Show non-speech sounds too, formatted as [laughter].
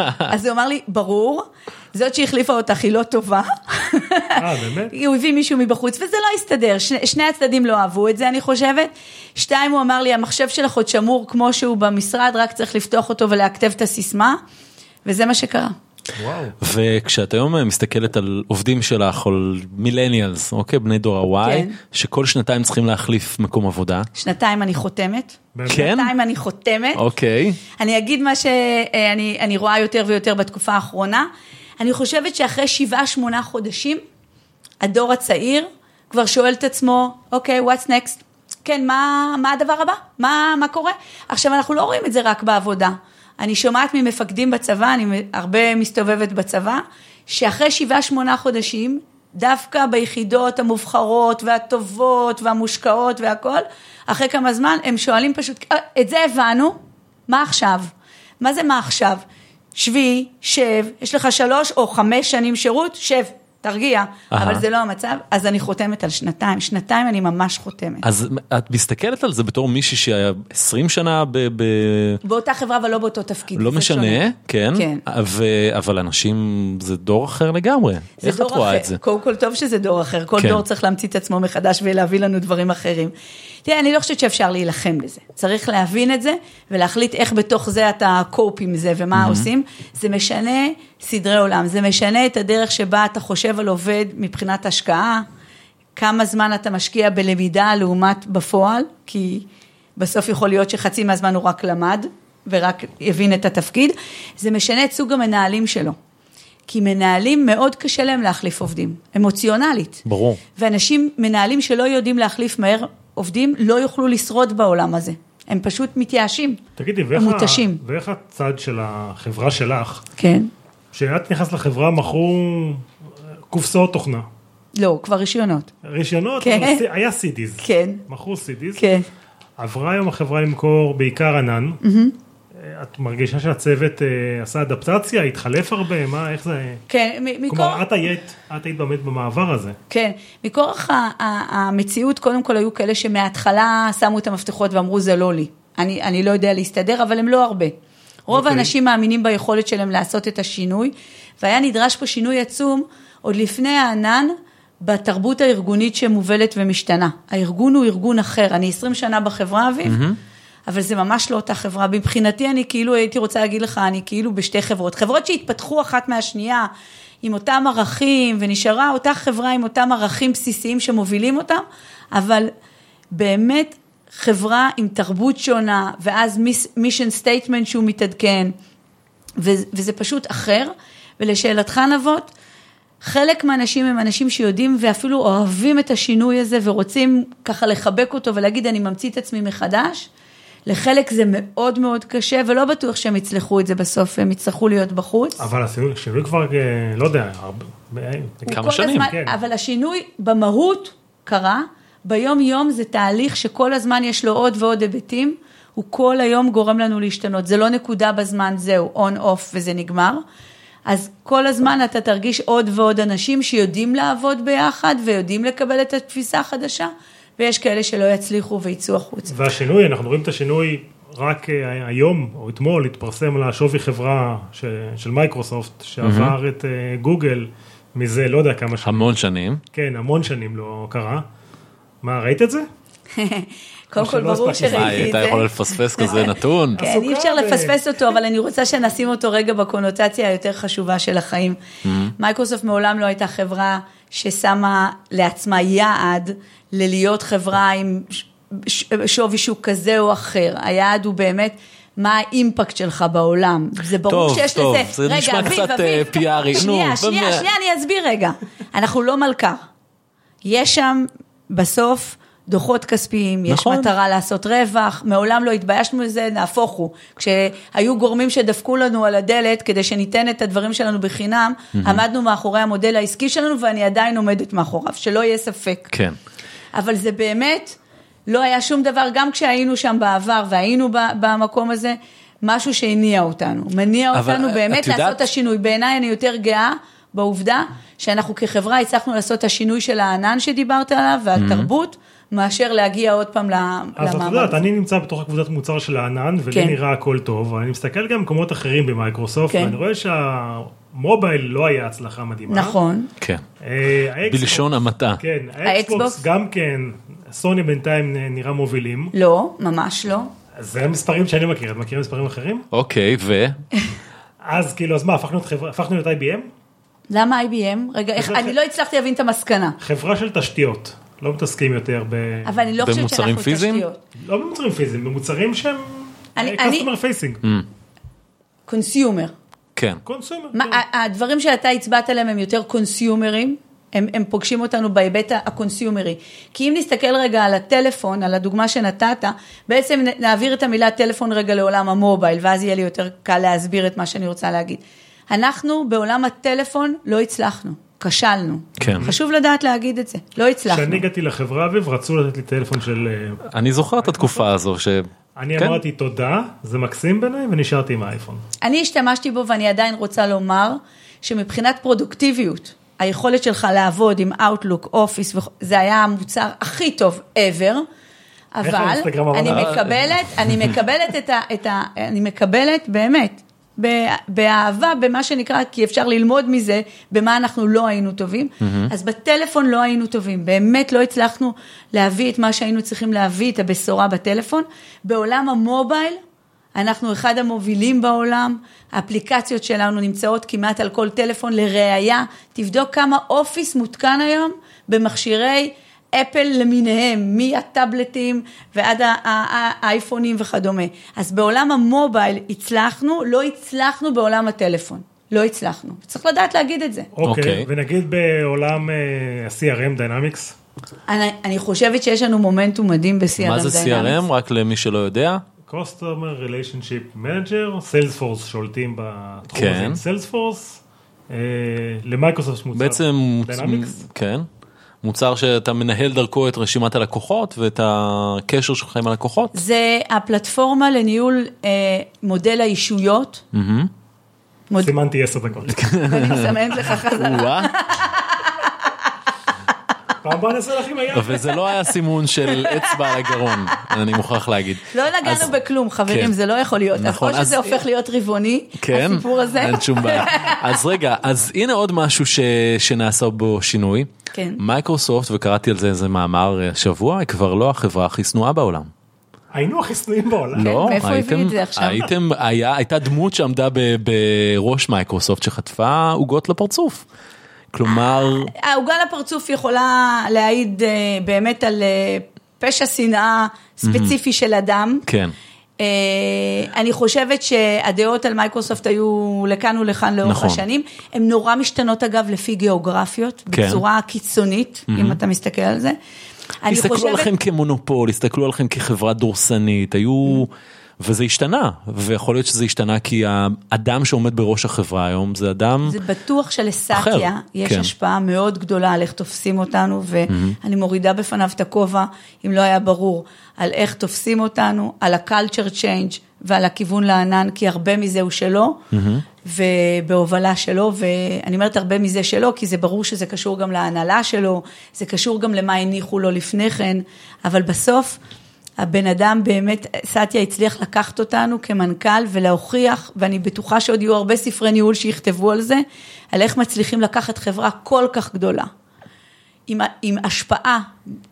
אז הוא אמר לי, ברור, זאת שהחליפה אותך היא לא טובה. אה, באמת? הוא הביא מישהו מבחוץ, וזה לא הסתדר, שני, שני הצדדים לא אהבו את זה, אני חושבת. שתיים, הוא אמר לי, המחשב שלך עוד שמור כמו שהוא במשרד, רק צריך לפתוח אותו ולהכתב את הסיסמה, וזה מה שקרה. וואו. וכשאת היום מסתכלת על עובדים שלך, או על מילניאלס, אוקיי, בני דור ה-Y, כן. שכל שנתיים צריכים להחליף מקום עבודה. שנתיים אני חותמת. באמת? כן? שנתיים אני חותמת. אוקיי. אה, אני אגיד מה שאני אני רואה יותר ויותר בתקופה האחרונה. אני חושבת שאחרי שבעה, שמונה חודשים, הדור הצעיר כבר שואל את עצמו, אוקיי, okay, what's next? כן, מה, מה הדבר הבא? מה, מה קורה? עכשיו, אנחנו לא רואים את זה רק בעבודה. אני שומעת ממפקדים בצבא, אני הרבה מסתובבת בצבא, שאחרי שבעה, שמונה חודשים, דווקא ביחידות המובחרות והטובות והמושקעות והכל, אחרי כמה זמן הם שואלים פשוט, "אה, את זה הבנו, מה עכשיו? מה זה מה עכשיו? שבי, שב, יש לך שלוש או חמש שנים שירות, שב, תרגיע. אהה. אבל זה לא המצב, אז אני חותמת על שנתיים, שנתיים אני ממש חותמת. אז את מסתכלת על זה בתור מישהי שהיה 20 שנה ב... ב... באותה חברה אבל לא באותו תפקיד. לא זה משנה, שונה. כן, כן. ו... אבל אנשים זה דור אחר לגמרי, זה איך את דור רואה אחר. את זה? קודם כל טוב שזה דור אחר, כל כן. דור צריך להמציא את עצמו מחדש ולהביא לנו דברים אחרים. תראה, אני לא חושבת שאפשר להילחם בזה. צריך להבין את זה ולהחליט איך בתוך זה אתה קופ עם זה ומה עושים. זה משנה סדרי עולם, זה משנה את הדרך שבה אתה חושב על עובד מבחינת השקעה, כמה זמן אתה משקיע בלמידה לעומת בפועל, כי בסוף יכול להיות שחצי מהזמן הוא רק למד ורק הבין את התפקיד. זה משנה את סוג המנהלים שלו. כי מנהלים מאוד קשה להם להחליף עובדים, אמוציונלית. ברור. ואנשים, מנהלים שלא יודעים להחליף מהר עובדים, לא יוכלו לשרוד בעולם הזה. הם פשוט מתייאשים. תגידי, ואיך, המותשים. ה... ואיך הצד של החברה שלך, כן. כשאת נכנסת לחברה מכרו אה, קופסאות תוכנה, לא, כבר רישיונות. רישיונות, כן. אבל היה CDs, כן. מכרו CDs, כן. עברה היום החברה למכור בעיקר ענן, אה, את מרגישה שהצוות אה, עשה אדפטציה, התחלף הרבה, מה, איך זה, כן, מ- מכל... כלומר, את היית, את היית באמת במעבר הזה, כן, מכורח ה- ה- המציאות, קודם כל היו כאלה שמההתחלה שמו את המפתחות ואמרו זה לא לי. אני, אני לא יודע להסתדר, אבל הם לא הרבה. רוב okay. אוקיי. האנשים מאמינים ביכולת שלהם לעשות את השינוי, והיה נדרש פה שינוי עצום עוד לפני הענן בתרבות הארגונית שמובלת ומשתנה. הארגון הוא ארגון אחר, אני 20 שנה בחברה, אביב, mm-hmm. אבל זה ממש לא אותה חברה. מבחינתי אני כאילו הייתי רוצה להגיד לך, אני כאילו בשתי חברות. חברות שהתפתחו אחת מהשנייה, עם אותם ערכים, ונשארה אותה חברה עם אותם ערכים בסיסיים שמובילים אותם, אבל באמת חברה עם תרבות שונה, ואז מישן סטייטמנט שהוא מתעדכן, ו- וזה פשוט אחר. ולשאלתך נבות, חלק מהאנשים הם אנשים שיודעים ואפילו אוהבים את השינוי הזה ורוצים ככה לחבק אותו ולהגיד אני ממציא את עצמי מחדש. לחלק זה מאוד מאוד קשה ולא בטוח שהם יצלחו את זה בסוף, הם יצטרכו להיות בחוץ. אבל השינוי השינוי כבר, אה, לא יודע, הרבה, אה, הוא כמה כל שנים, הזמן, כן. אבל השינוי במהות קרה, ביום יום זה תהליך שכל הזמן יש לו עוד ועוד היבטים, הוא כל היום גורם לנו להשתנות, זה לא נקודה בזמן, זהו, און אוף וזה נגמר. אז כל הזמן אתה תרגיש עוד ועוד אנשים שיודעים לעבוד ביחד ויודעים לקבל את התפיסה החדשה, ויש כאלה שלא יצליחו ויצאו החוצה. [laughs] והשינוי, אנחנו רואים את השינוי רק אה, היום או אתמול התפרסם על השווי חברה ש- של מייקרוסופט שעבר את אה, גוגל מזה לא יודע כמה שנים, המון שנים. כן המון שנים לא קרה. מה ראית את זה? קודם כל שלא ברור הספקתי. מה, שראיתי את הייתה זה. יכולה לפספס כזה נתון? כן, אי אפשר עסוקה ב- לפספס אותו, אבל אני רוצה שנשים אותו רגע בקונוטציה היותר חשובה של החיים. Mm-hmm. מייקרוסופט מעולם לא הייתה חברה ששמה לעצמה יעד ללהיות חברה עם ש- ש- שווי שוק כזה או אחר. היעד הוא באמת... מה האימפקט שלך בעולם? זה ברור טוב, שיש טוב, לזה... זה נשמע רגע, אביב, קצת, אביב. אה, פיארי, נו, שנייה, שנייה, באמת. שנייה, אני אסביר רגע. אנחנו לא מלכ"ר. יש שם בסוף דוחות כספיים, יש נכון. מטרה לעשות רווח, מעולם לא התביישנו מזה, נהפוך הוא. כשהיו גורמים שדפקו לנו על הדלת כדי שניתן את הדברים שלנו בחינם, עמדנו מאחורי המודל העסקי שלנו ואני עדיין עומדת מאחוריו, שלא יהיה ספק. כן. אבל זה באמת, לא היה שום דבר, גם כשהיינו שם בעבר והיינו ב- במקום הזה, משהו שהניע אותנו. מניע אבל, אותנו אה, את באמת יודעת- לעשות את השינוי. בעיניי אני יותר גאה בעובדה שאנחנו כחברה הצלחנו לעשות את השינוי של הענן שדיברת עליו Mhm. והתרבות, מאשר להגיע עוד פעם ל- אז את למעמד. יודעת, אה, אני נמצא בתוך הקבוצת מוצר של הענן ולי כן. נראה הכל טוב, אבל אני מסתכל גם במקומות אחרים במייקרוסופט כן. ואני רואה שהמובייל לא היה הצלחה מדהימה. נכון. כן. אה, האקסבוקס- בלשון המעטה. כן, האקסבוקס? האקסבוקס גם כן, סוני בינתיים אה, נראה מובילים. לא, ממש לא. זה המספרים שאני מכיר, את מכירה מספרים אחרים? אוקיי, ו? אז כאילו, אז מה, הפכנו את, חברה, הפכנו את IBM? למה IBM? רגע, איך, זה- אני לא הצלחתי להבין את המסקנה. חברה של תשתיות, לא מתעסקים יותר ב... אבל אני לא חושבת במוצרים שאנחנו פיזיים? תשתיות. לא במוצרים פיזיים, במוצרים שהם... אה, אני- אני... אני- customer facing. קונסיומר. כן. קונסומר. מה, כן. ה- הדברים שאתה הצבעת עליהם הם יותר קונסיומרים, הם, הם פוגשים אותנו בהיבט ה- הקונסיומרי. כי אם נסתכל רגע על הטלפון, על הדוגמה שנתת, בעצם נ- נעביר את המילה טלפון רגע לעולם המובייל, ואז יהיה לי יותר קל להסביר את מה שאני רוצה להגיד. אנחנו בעולם הטלפון לא הצלחנו, כשלנו. כן. חשוב לדעת להגיד את זה, לא הצלחנו. כשאני הגעתי לחברה אביב רצו לתת לי טלפון של אה, אני זוכר את התקופה הזו ש... אני כן. אמרתי תודה זה מקסים בעיניי ונשארתי עם האייפון. אני השתמשתי בו ואני עדיין רוצה לומר שמבחינת פרודוקטיביות, היכולת שלך לעבוד עם Outlook, Office, וכ- זה היה המוצר הכי טוב ever, אבל האינסטגרם אמר אני לך? מקבלת, אני מקבלת את ה... את ה אני מקבלת באמת. ב- באהבה, במה שנקרא, כי אפשר ללמוד מזה, במה אנחנו לא היינו טובים. אז בטלפון לא היינו טובים, באמת לא הצלחנו להביא את מה שהיינו צריכים להביא, את הבשורה בטלפון. בעולם המובייל, אנחנו אחד המובילים בעולם, האפליקציות שלנו נמצאות כמעט על כל טלפון, לראיה, תבדוק כמה אופיס מותקן היום במכשירי אפל למיניהם, מהטאבלטים ועד ה- ה- ה- האייפונים וכדומה. אז בעולם המובייל הצלחנו, לא הצלחנו בעולם הטלפון, לא הצלחנו. צריך לדעת להגיד את זה. אוקיי. אוקיי ונגיד בעולם אה, ה-CRM דיינמיקס אני, אני חושבת שיש לנו מומנטום מדהים ב-CRM. מה זה Dynamics. CRM? רק למי שלא יודע. Customer Relationship Manager, סיילספורס שולטים בתחום כן. הזה עם סיילספורס, אה, למייקרוסופט מוצר. בעצם, מוצ- דיינמיקס. כן. מוצר שאתה מנהל דרכו את רשימת הלקוחות ואת הקשר שלך עם הלקוחות. זה הפלטפורמה לניהול אה, מודל האישויות. [laughs] מוד... סימנתי 10 דקות. כן. אני מסמנת לך חזרה. וואה. פעם הבאה נעשה לך עם היד. וזה לא היה סימון של אצבע על הגרון, אני מוכרח להגיד. לא נגענו אז- בכלום, חברים, כן. זה לא יכול להיות. אז נכון, או שזה אז- הופך להיות רבעוני, כן, הסיפור הזה. אין שום בעיה. אז רגע, אז הנה עוד משהו ש... שנעשה בו שינוי. כן. מייקרוסופט, וקראתי על זה איזה מאמר אה, השבוע, היא כבר לא החברה הכי שנואה בעולם. היינו הכי שנואים בעולם. לא, כן, מאיפה הוא הביא הייתם- את זה עכשיו? הייתם, היה, הייתה דמות שעמדה ב- בראש מייקרוסופט שחטפה עוגות לפרצוף. כלומר, [laughs] העוגה לפרצוף יכולה להעיד אה, באמת על אה, פשע שנאה ספציפי של אדם. Mhm. כן. אה, אני חושבת שהדעות על מייקרוסופט היו לכאן ולכאן לאורך נכון. השנים. הן נורא משתנות אגב לפי גיאוגרפיות, כן. Mhm. בצורה קיצונית, אם אתה מסתכל על זה. אני הסתכלו חושבת- עליכם כמונופול, הסתכלו עליכם כחברה דורסנית, היו... וזה השתנה, ויכול להיות שזה השתנה כי האדם שעומד בראש החברה היום זה אדם... זה בטוח אחר, שלסאטיה יש כן. Mm-hmm. כן. השפעה מאוד גדולה על איך תופסים אותנו, ואני מורידה בפניו את הכובע, אם לא היה ברור, על איך תופסים אותנו, על ה-culture change ועל הכיוון לענן, כי הרבה מזה הוא שלו, Mm-hmm. ובהובלה שלו, ואני אומרת הרבה מזה שלו, כי זה ברור שזה קשור גם להנהלה שלו, זה קשור גם למה הניחו לו לפני כן, אבל בסוף... הבן אדם באמת, סטיה הצליח לקחת אותנו כמנכ"ל ולהוכיח, ואני בטוחה שעוד יהיו הרבה ספרי ניהול שיכתבו על זה, על איך מצליחים לקחת חברה כל כך גדולה, עם, ה- עם השפעה